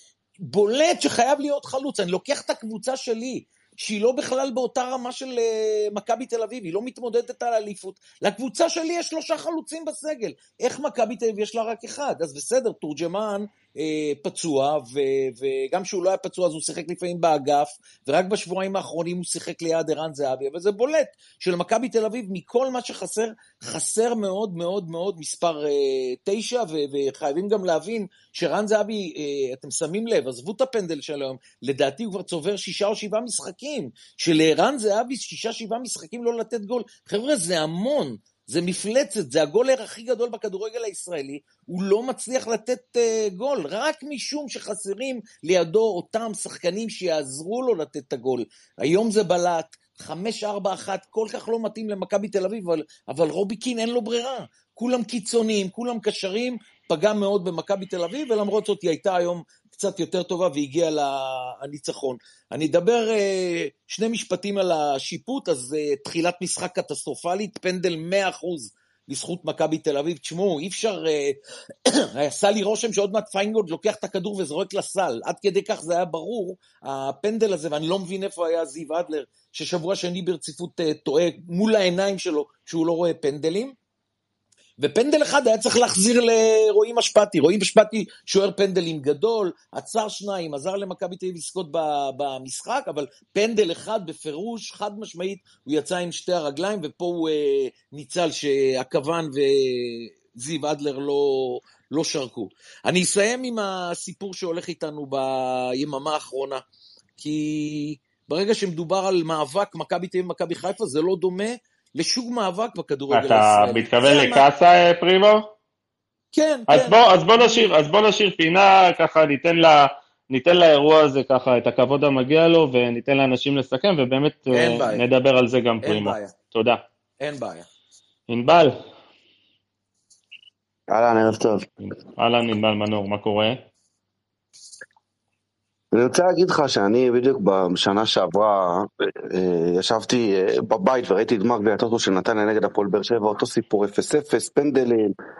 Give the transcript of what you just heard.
בולט שחייב להיות חלוץ. אני לוקח את הקבוצה שלי, שהיא לא בכלל באותה רמה של uh, מכבי תל אביב, היא לא מתמודדת על אליפות. לקבוצה שלי יש שלושה חלוצים בסגל. איך מכבי תל אביב יש לה רק אחד? אז בסדר, תורג'מן אה, פצוע, ו- וגם כשהוא לא היה פצוע אז הוא שיחק לפעמים באגף, ורק בשבועיים האחרונים הוא שיחק ליד ערן זהבי, אבל זה בולט שלמכבי תל אביב, מכל מה שחסר, חסר מאוד מאוד מאוד מספר אה, תשע, ו- וחייבים גם להבין שערן זהבי, אה, אתם שמים לב, עזבו את הפנדל של היום, לדעתי הוא כבר צובר שישה או שבעה משחקים, שלערן זהבי שישה שבעה משחקים לא לתת גול, חבר'ה זה המון, זה מפלצת, זה הגולר הכי גדול בכדורגל הישראלי, הוא לא מצליח לתת uh, גול, רק משום שחסרים לידו אותם שחקנים שיעזרו לו לתת את הגול. היום זה בלט, 5-4-1, כל כך לא מתאים למכבי תל אביב, אבל, אבל רובי קין אין לו ברירה. כולם קיצוניים, כולם קשרים, פגע מאוד במכבי תל אביב, ולמרות זאת היא הייתה היום קצת יותר טובה והגיעה לניצחון. אני אדבר אה, שני משפטים על השיפוט, אז אה, תחילת משחק קטסטרופלית, פנדל 100% לזכות מכבי תל אביב. תשמעו, אי אפשר... אה, עשה לי רושם שעוד מעט פיינגולד לוקח את הכדור וזורק לסל. עד כדי כך זה היה ברור, הפנדל הזה, ואני לא מבין איפה היה זיו אדלר, ששבוע שני ברציפות טועה מול העיניים שלו, שהוא לא רואה פנדלים. ופנדל אחד היה צריך להחזיר לרועי משפטי. רועי משפטי שוער פנדלים גדול, עצר שניים, עזר למכבי תל אביב לזכות במשחק, אבל פנדל אחד בפירוש, חד משמעית, הוא יצא עם שתי הרגליים, ופה הוא אה, ניצל שהכוון וזיו אדלר לא, לא שרקו. אני אסיים עם הסיפור שהולך איתנו ביממה האחרונה, כי ברגע שמדובר על מאבק מכבי תל אביב ומכבי חיפה, זה לא דומה לשום מאבק בכדורגל הישראלי. אתה מתכוון לקאסה, אה, פרימו? כן, אז כן. בוא, אז בוא נשאיר, אז בוא נשאיר פינה, ככה ניתן לה... ניתן לאירוע הזה ככה את הכבוד המגיע לו, וניתן לאנשים לסכם, ובאמת אה, נדבר על זה גם אין פרימו. בעיה. תודה. אין בעיה. ענבל, אהלן, ערב טוב. אהלן ענבל מנור, מה קורה? אני רוצה להגיד לך שאני בדיוק בשנה שעברה אה, ישבתי אה, בבית וראיתי את גמר גביע של נתניה נגד הפועל באר שבע, אותו סיפור 0-0, פנדלים,